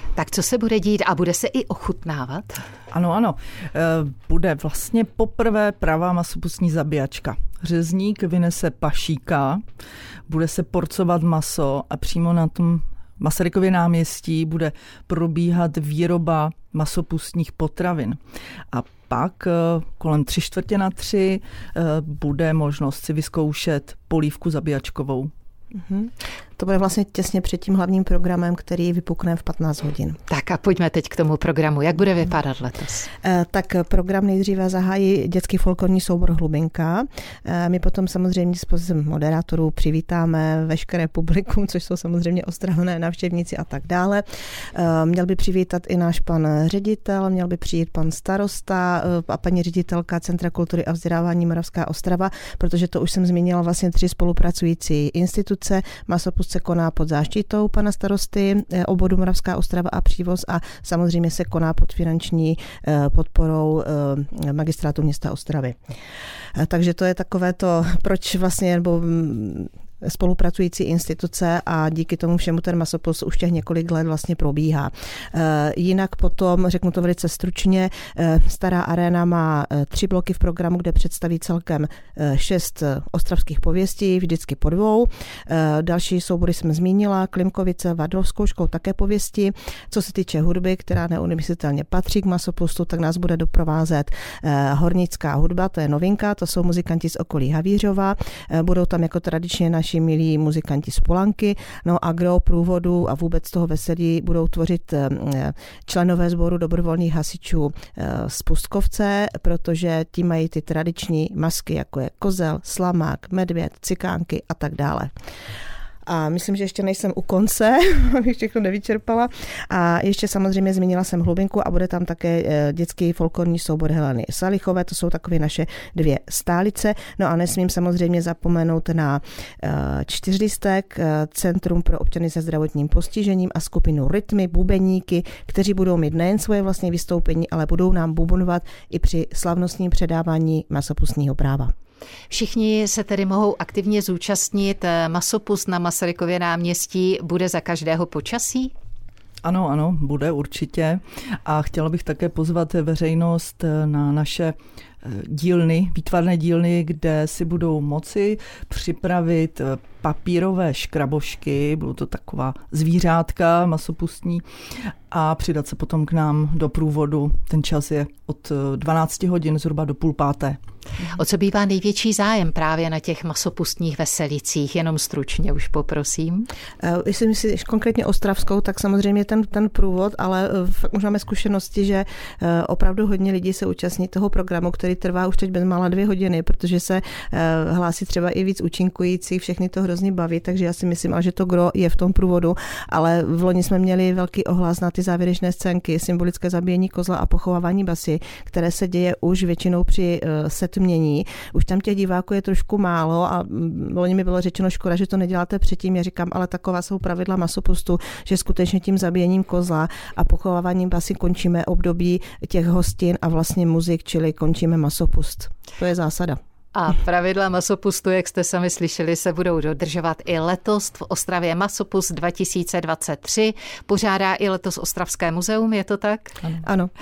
Tak co se bude dít a bude se i ochutnávat? Ano, ano. E, bude vlastně poprvé pravá masopustní zabíjačka. Řezník vynese pašíka, bude se porcovat maso a přímo na tom Masarykově náměstí bude probíhat výroba masopustních potravin. A pak eh, kolem tři čtvrtě na tři eh, bude možnost si vyzkoušet polívku zabíjačkovou. Mm-hmm. To bude vlastně těsně před tím hlavním programem, který vypukne v 15 hodin. Tak a pojďme teď k tomu programu. Jak bude vypadat letos? Eh, tak program nejdříve zahájí dětský folklorní soubor Hlubinka. Eh, my potom samozřejmě s moderátorů přivítáme veškeré publikum, což jsou samozřejmě ostrahané návštěvníci a tak dále. Eh, měl by přivítat i náš pan ředitel, měl by přijít pan starosta a paní ředitelka Centra kultury a vzdělávání Moravská Ostrava, protože to už jsem zmínila vlastně tři spolupracující instituce, Masopust se koná pod záštitou pana starosty eh, obodu Moravská Ostrava a Přívoz a samozřejmě se koná pod finanční eh, podporou eh, magistrátu města Ostravy. Takže to je takové to, proč vlastně, nebo mm, spolupracující instituce a díky tomu všemu ten masopus už těch několik let vlastně probíhá. Eh, jinak potom, řeknu to velice stručně, eh, Stará arena má eh, tři bloky v programu, kde představí celkem šest ostravských pověstí, vždycky po dvou. Další soubory jsem zmínila, Klimkovice, Vadlovskou školou také pověsti. Co se týče hudby, která neunimyslitelně patří k masopustu, tak nás bude doprovázet hornická hudba, to je novinka, to jsou muzikanti z okolí Havířova. Budou tam jako tradičně naši naši milí muzikanti z Polanky. No a gro průvodu a vůbec toho veselí budou tvořit eh, členové sboru dobrovolných hasičů eh, z Pustkovce, protože ti mají ty tradiční masky, jako je kozel, slamák, medvěd, cikánky a tak dále. A myslím, že ještě nejsem u konce, abych všechno nevyčerpala. A ještě samozřejmě zmínila jsem hlubinku a bude tam také eh, dětský folklorní soubor Heleny Salichové, to jsou takové naše dvě stálice. No a nesmím samozřejmě zapomenout na eh, čtyřlistek, eh, Centrum pro občany se zdravotním postižením a skupinu Rytmy, bubeníky, kteří budou mít nejen svoje vlastní vystoupení, ale budou nám bubonovat i při slavnostním předávání masopustního práva. Všichni se tedy mohou aktivně zúčastnit. Masopust na Masarykově náměstí bude za každého počasí? Ano, ano, bude určitě. A chtěla bych také pozvat veřejnost na naše eh, dílny, výtvarné dílny, kde si budou moci připravit eh, papírové škrabošky, budou to taková zvířátka masopustní a přidat se potom k nám do průvodu. Ten čas je od 12 hodin zhruba do půl páté. O co bývá největší zájem právě na těch masopustních veselicích? Jenom stručně už poprosím. Eh, jestli myslíš konkrétně Ostravskou, tak samozřejmě ten, ten průvod, ale eh, fakt už máme zkušenosti, že eh, opravdu hodně lidí se účastní toho programu, který trvá už teď bezmála dvě hodiny, protože se hlásí třeba i víc účinkující, všechny to hrozně bavit, takže já si myslím, že to gro je v tom průvodu, ale v loni jsme měli velký ohlas na ty závěrečné scénky, symbolické zabíjení kozla a pochovávání basy, které se děje už většinou při uh, setmění. Už tam těch diváků je trošku málo a mm, loni mi bylo řečeno škoda, že to neděláte předtím. Já říkám, ale taková jsou pravidla masopostu, že skutečně tím zabíjením kozla a pochováváním basy končíme období těch hostin a vlastně muzik, čili končíme masopust. To je zásada. A pravidla masopustu, jak jste sami slyšeli, se budou dodržovat i letos v Ostravě Masopust 2023. Pořádá i letos Ostravské muzeum, je to tak? Ano. ano.